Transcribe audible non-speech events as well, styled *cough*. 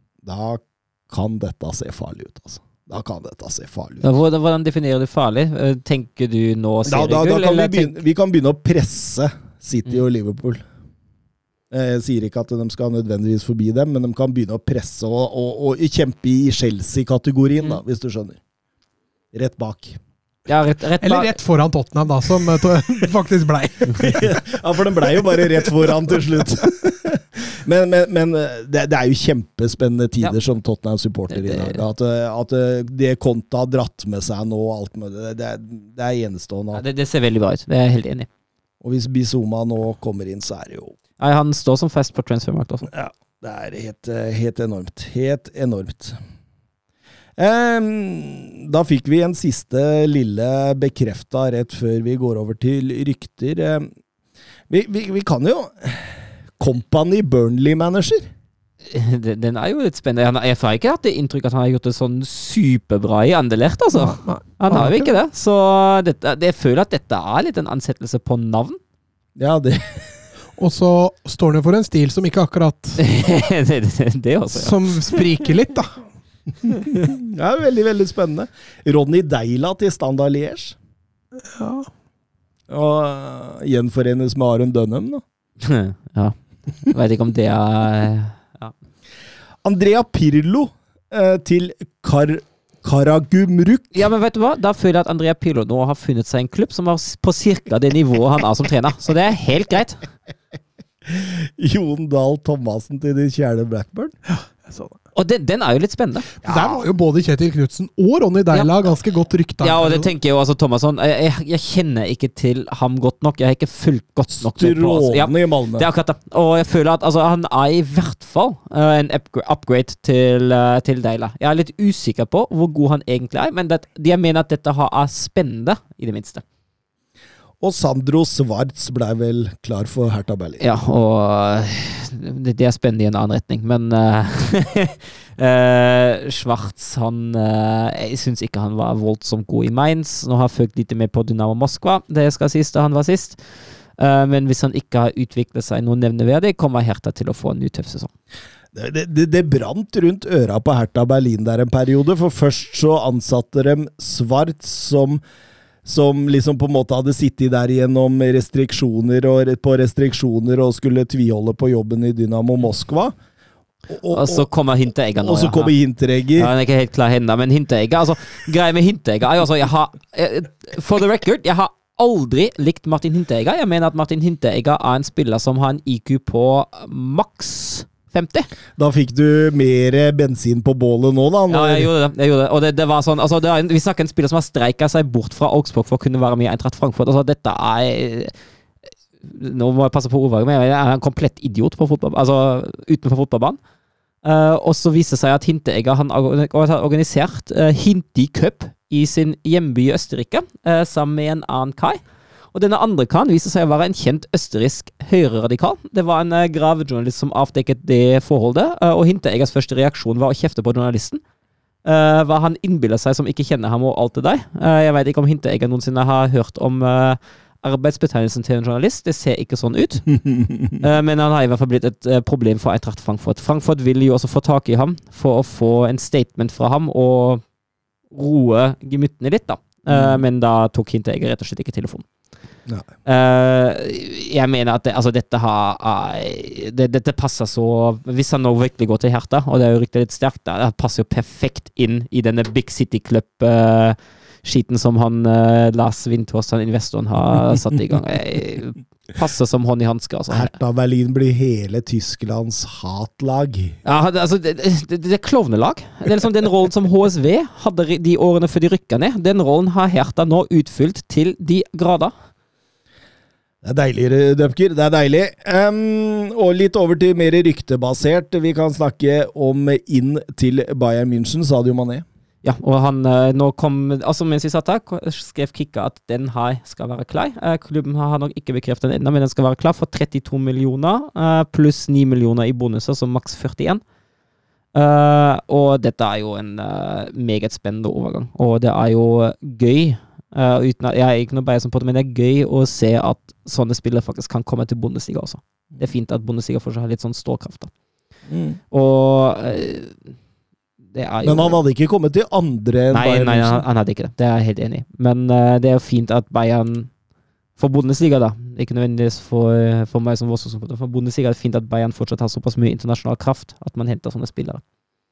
da kan dette se farlig ut, altså. Da kan dette se farlig ut. Hvordan, hvordan definerer du farlig? Eh, Tenker du nå Da, da, da kan vi, begynne, vi kan begynne å presse City Mm. og Liverpool. Jeg sier ikke at de skal nødvendigvis forbi dem, men de kan begynne å presse og, og, og kjempe i Chelsea-kategorien, Mm. hvis du skjønner. Rett bak. Ja, rett, rett Eller rett foran Tottenham, da, som eh, *laughs* faktisk blei. *laughs* ja, for den blei jo bare rett foran til slutt. *laughs* men men, men det, det er jo kjempespennende tider Ja. som Tottenham-supporter i dag. At, at det Conte har dratt med seg nå, og alt med det, det, det er enestående. Ja, det, det ser veldig bra ut. Det er jeg helt enig i. Og hvis Bizoma nå kommer inn, så er det jo Nei, Han står som fest på transfermarkedet også. Ja, det er helt, eh, helt enormt. Helt enormt. Ehm, da fikk vi en siste lille bekrefta rett før vi går over til rykter. Vi, vi, vi kan jo Company Burnley-manager. *laughs* Den den er jo litt spennende. Jeg får ikke hatt det inntrykk at han har gjort det sånn superbra i Andelert, altså. Han har jo ikke det. Så dette, jeg føler at dette er litt en ansettelse på navn. Ja, det *laughs* Og så står han jo for en stil som ikke akkurat *laughs* det, det, det også, ja. Som spriker litt, da. Er veldig, veldig spennende. Ronny Deila til Standard Liège. Ja. Og eh, gjenforenes med Aron Dønnem, da. *laughs* ja. Vet ikke om det er Andrea Pirlo eh, til Kar Karagumruk. Ja, men vet du hva? Da føler jeg at Andrea Pirlo nå har funnet seg en klubb som er på ca. det nivået han er som trener. Så det er helt greit. *laughs* Jon Dahl Thomassen til din kjære Blackburn. Det. Og den, den er jo litt spennende. Der var jo både Kjetil Knutsen og Ronny Deila ganske godt rykta. Ja, og det tenker jeg jo, altså Thomasson jeg, jeg, jeg kjenner ikke til ham godt nok. Jeg har ikke fulgt godt nok altså. ja, Strålende i Malmö. Det er akkurat det. Og jeg føler at altså, han er i hvert fall uh, en upgrade til, uh, til Deila. Jeg er litt usikker på hvor god han egentlig er, men det, jeg mener at dette er spennende, i det minste. Og Sandro Svarts ble vel klar for Hertha Berlin. Ja, og øh, det, er spennende i en annen retning, men uh, *laughs* Schwartz han uh, Jeg syns ikke han var voldsomt god i Mainz. Nå har jeg fulgt litt med på Dynamo Moskva, det jeg skal sies da han var sist. Eh, men hvis han ikke har utviklet seg noe nevneverdig, kommer Hertha til å få en ny tøff sesong. Det, det, det, det brant rundt øra på Hertha Berlin der en periode, for først så ansatte de Svarts som som liksom på en måte hadde sittet der gjennom restriksjoner og på restriksjoner og skulle tviholde på jobben i Dynamo Moskva. Og, Og så kommer Hinteregger nå. og så ja. kommer Hinteregger. Ja, han er ikke helt klar henne, men Hinteregger altså, Greia med Hinteregger er jo altså jeg har, For the record, jeg har aldri likt Martin Hinteregger. Jeg mener at Martin Hinteregger er en spiller som har en IQ på maks 50. Da fikk du mer bensin på bålet nå, da. Ja, jeg gjorde det. Jeg gjorde det. Og det, det var sånn, altså, det er, en- Vi snakker en spiller som har streika seg bort fra Augsburg for å kunne være med i Eintracht Frankfurt. Altså, dette er Nå må jeg passe på ordvalget, men jeg er en komplett idiot på fotball, altså, utenfor fotballbanen. Uh, og så viser det seg at Hinteegger han har har organisert uh, Hinti Cup i sin hjemby i Østerrike, uh, sammen med en annen kai. Og denne andre karen viste seg å være en kjent østerriksk høyreradikal. Det var en uh, gravejournalist som avdekket det forholdet, og og Hintereggers første reaksjon var å kjefte på journalisten. Uh, hva han innbiller seg som ikke kjenner ham og alt det der. Uh, jeg vet ikke om Hinteegger noensinne har hørt om uh, arbeidsbetegnelsen til en journalist. Det ser ikke sånn ut. *laughs* Eh, men han har i hvert fall blitt et eh, problem for Eintracht Frankfurt. Frankfurt vil jo også få tak i ham for å få en statement fra ham og roe gemyttene litt, da. Mm. men da tok Hinteegger rett og slett ikke telefonen. Eh, jeg mener at det, altså dette har uh, det, Dette passer så Hvis han nå virkelig går til Herta, og det er jo riktig litt sterkt, det passer jo perfekt inn i denne Big City Club-skiten som han eh, Lars Windhorst, han investoren, har *laughs* satt i gang. Jeg passer som hånd i hanske. Altså. Hertha Berlin blir hele Tysklands hatlag. Ja, det- altså, det, det, det er klovnelag. Det er liksom Den rollen som HSV hadde de årene før de rykka ned, den rollen har Hertha nå utfylt til de grader. Det er deilig, Dupker. Det er deilig. Um, og litt over til mer ryktebasert. Vi kan snakke om inn til Bayern München, Sadio Mané. Ja, og han eh, nå kom Altså Mens vi satt her, skrev Kikka at den her skal være klar. Eh, klubben har nok ikke bekreftet den ennå, men den skal være klar for 32 millioner eh, pluss 9 millioner i bonuser, så maks 41. Eh, og dette er jo en meget spennende overgang, og det er jo gøy. uten at, jeg er ikke noe beisen på det, men det er gøy å se at sånne spillere faktisk kan komme til Bundesliga også. Det er fint at Bundesliga fortsatt har litt sånn ståkraft. da. Og det er jo Men han hadde ikke kommet til andre enn Nei, Bayern nei han, han hadde ikke det. Det er jeg helt enig i. Men uh, det er jo fint at Bayern For Bundesliga, da. Ikke nødvendigvis for, for meg som Voss-supporter. For Bundesliga er det fint at Bayern fortsatt har såpass mye internasjonal kraft at man henter sånne spillere.